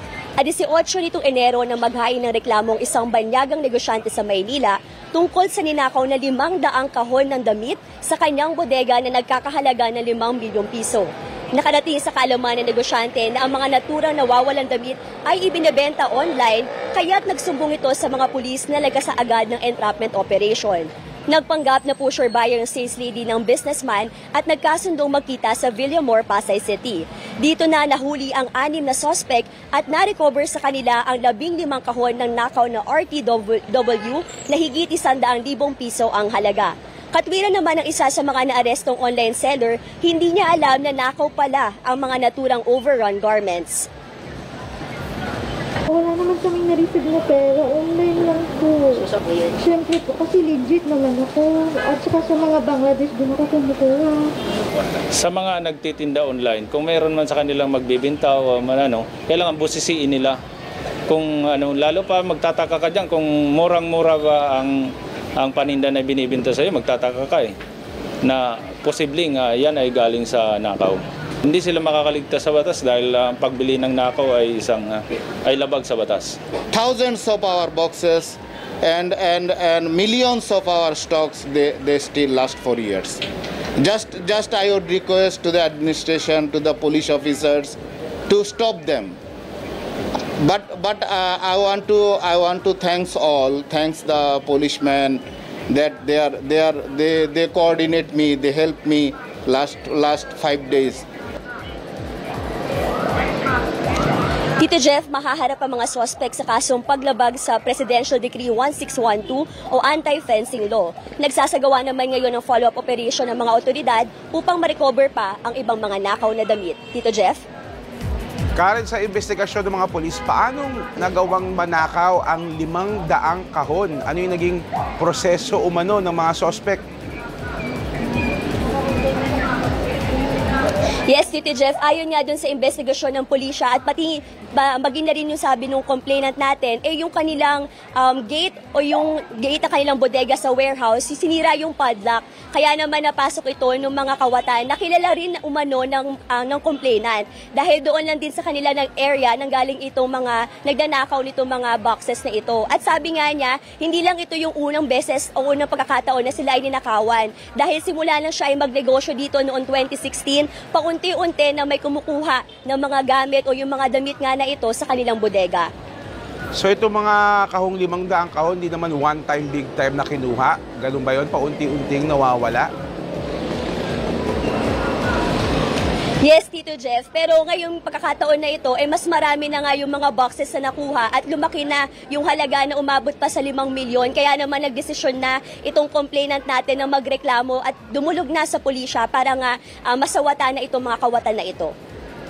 At 18 nitong Enero na maghain ng reklamong isang banyagang negosyante sa Maynila tungkol sa ninakaw na limang daang kahon ng damit sa kanyang bodega na nagkakahalaga ng limang milyong piso. Nakarating sa kaalaman ng negosyante na ang mga naturang nawawalan damit ay ibinebenta online kaya't nagsumbong ito sa mga pulis na lagasa agad ng entrapment operation. Nagpanggap na pusher buyer ng sales lady ng businessman at nagkasundong magkita sa Villamor, Pasay City. Dito na nahuli ang anim na suspect at na-recover sa kanila ang labing limang kahon ng nakaw na RTW na higit isandaang libong piso ang halaga. Katwiran naman ng isa sa mga naarestong online seller, hindi niya alam na nakaw pala ang mga naturang overrun garments. Wala naman kaming na-receive na pera. Online lang po. Siyempre po, kasi legit naman ako. At saka sa mga Bangladesh, doon ako kumukuha. Sa mga nagtitinda online, kung mayroon man sa kanilang magbibinta o man ano, kailangan busisiin nila. Kung ano, lalo pa magtataka ka diyan kung murang-mura ba ang ang paninda na binibenta sa iyo, magtataka ka eh na posibleng ah, yan ay galing sa nakaw. Hindi sila makakaligtas sa batas dahil ah, ang pagbili ng nakaw ay isang ah, ay labag sa batas. thousands of our boxes and and and millions of our stocks they, they still last for years. Just just i would request to the administration to the police officers to stop them. But but uh, i want to i want to thanks all thanks the policemen that they are they are they they coordinate me they help me last last 5 days Tito Jeff, mahaharap ang mga suspect sa kasong paglabag sa Presidential Decree 1612 o Anti-Fencing Law. Nagsasagawa naman ngayon ng follow-up operation ng mga otoridad upang ma-recover pa ang ibang mga nakaw na damit. Tito Jeff? Karen, sa investigasyon ng mga polis, paano nagawang manakaw ang limang daang kahon? Ano yung naging proseso umano ng mga sospek? Yes, Tito Jeff, ayon nga dun sa investigasyon ng pulisya at pati ba, maging na rin yung sabi ng complainant natin, eh yung kanilang um, gate o yung gate ng kanilang bodega sa warehouse, sinira yung padlock. Kaya naman napasok ito ng mga kawatan na kilala rin umano ng, ah, ng complainant. Dahil doon lang din sa kanila ng area nang galing itong mga nagdanakaw nitong mga boxes na ito. At sabi nga niya, hindi lang ito yung unang beses o unang pagkakataon na sila ay ninakawan. Dahil simula lang siya ay magnegosyo dito noong 2016, paunti-unti na may kumukuha ng mga gamit o yung mga damit nga na ito sa kanilang bodega. So itong mga kahong limang daang kahon, hindi naman one time, big time na kinuha. Ganun ba yun? Paunti-unting nawawala? Yes, Tito Jeff. Pero ngayong pagkakataon na ito, eh mas marami na nga yung mga boxes na nakuha at lumaki na yung halaga na umabot pa sa limang milyon. Kaya naman nagdesisyon na itong complainant natin na magreklamo at dumulog na sa pulisya para nga ah, masawata na itong mga kawatan na ito.